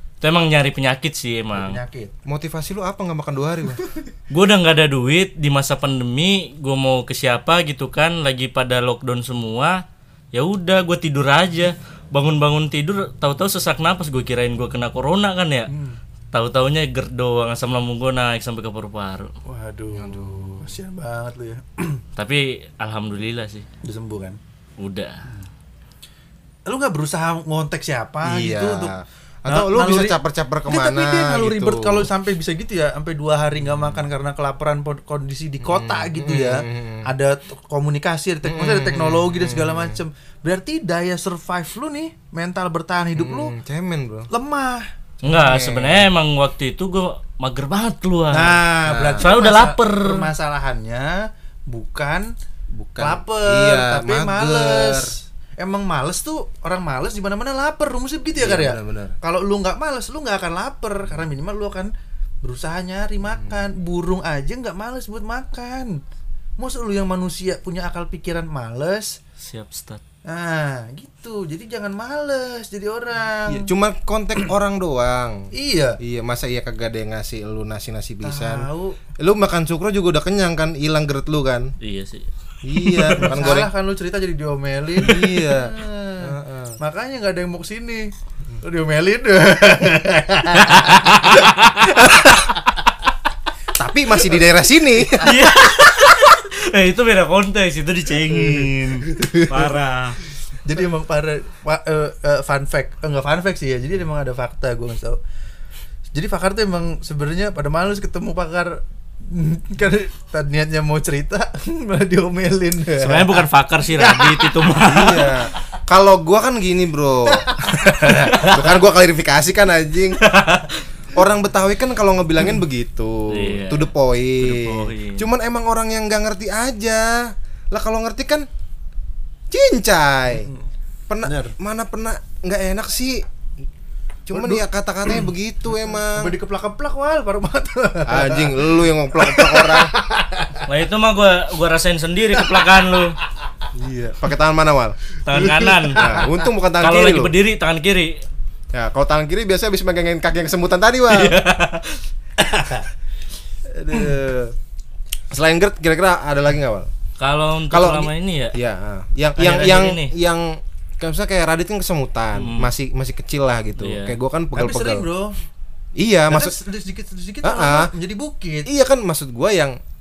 Itu emang nyari penyakit sih emang. penyakit Motivasi lu apa nggak makan dua hari, Wal? Gue udah nggak ada duit di masa pandemi. Gue mau ke siapa gitu kan? Lagi pada lockdown semua. Ya udah, gue tidur aja. Bangun-bangun tidur, tahu-tahu sesak napas. Gue kirain gue kena corona kan ya. Tahu-taunya GERD doang asam lambung gue naik sampai ke paru-paru. waduh aduh kasihan banget lu ya Tapi alhamdulillah sih, udah sembuh kan udah. lu nggak berusaha ngontek siapa Iya. gitu untuk Atau lu Nah, bisa naluri- caper-caper Nggak, tapi kemana dia naluri gitu. bird kalau sampai bisa gitu ya sampai dua hari nggak makan karena kelaparan pod- kondisi di kota Hmm, gitu ya ada t- komunikasi ada, tek- maksudnya ada teknologi hmm, dan segala macem berarti daya survive lu nih mental bertahan hidup lu Hmm, cemen, Bro. lemah Enggak, sebenarnya emang waktu itu gue mager banget keluar. nah berarti Soalnya udah permasa- lapar. permasalahannya bukan Bukan. lapar Iya, tapi mager. males emang males tuh orang males di mana mana lapar rumusnya begitu ya Iya, Kar, ya benar-benar. kalau lu nggak males lu nggak akan lapar karena minimal lu akan berusaha nyari Hmm. makan burung aja nggak males buat makan Maksud lu yang manusia punya akal pikiran males Siap start. nah gitu jadi jangan males Iya, jadi orang Cuman kontak orang doang. iya Iya, masa iya kagak ada yang ngasih lu nasi-nasi pisan. tahu Lu makan sukro juga udah kenyang kan, hilang gerd lu kan? Iya sih. Iya, makan goreng. salah kan lu cerita jadi diomelin Iya. Ah. Heeh. Makanya nggak ada yang mau kesini Lu diomelin Tapi masih di daerah sini. Iya. eh itu beda konteks, itu dicengin. Parah. Jadi emang para fa- eh, eh, fun fact Eh, Nggak fun fact sih ya Jadi emang ada fakta gue nggak tahu Jadi Fakar tuh emang sebenarnya pada males ketemu Fakar Karena tadi niatnya mau cerita Malah diomelin Sebenarnya bukan fakar sih Radit itu mah. Iya. Kalau gua kan gini, Bro. Bukan gua klarifikasi kan anjing. Orang Betawi kan kalau ngebilangin begitu, Iya. to the point. To the point. Cuman emang orang yang nggak ngerti aja. Lah kalau ngerti kan cincai. Pernah Bener. mana pernah nggak enak sih. Cuman ya kata-katanya begitu emang. Sampai dikeplak-keplak wal Parah banget Anjing, lu yang ngoplok-ngoplok orang. Nah itu mah gue gua rasain sendiri kepelakan lu. Iya. Pakai tangan mana, Wal? Tangan kanan. Nah, untung bukan tangan Kalau kiri. lagi lu. berdiri tangan kiri. Ya, kalau tangan kiri biasanya habis megangin kaki yang kesemutan tadi, Wal. Iya. Aduh. Selain GERD kira-kira ada lagi nggak, Wal? Kalau untuk Kalau selama di- ini ya. Iya, ah. yang Akhir-akhir yang yang ini. Hmm. yang kayak misalnya kayak Radit kan kesemutan, masih masih kecil lah gitu. Iya. Kayak gua kan Tapi sering pegel-pegel. bro Iya, Maksud maksud sedikit sedikit Ah, ah. malah menjadi bukit Iya kan maksud gua yang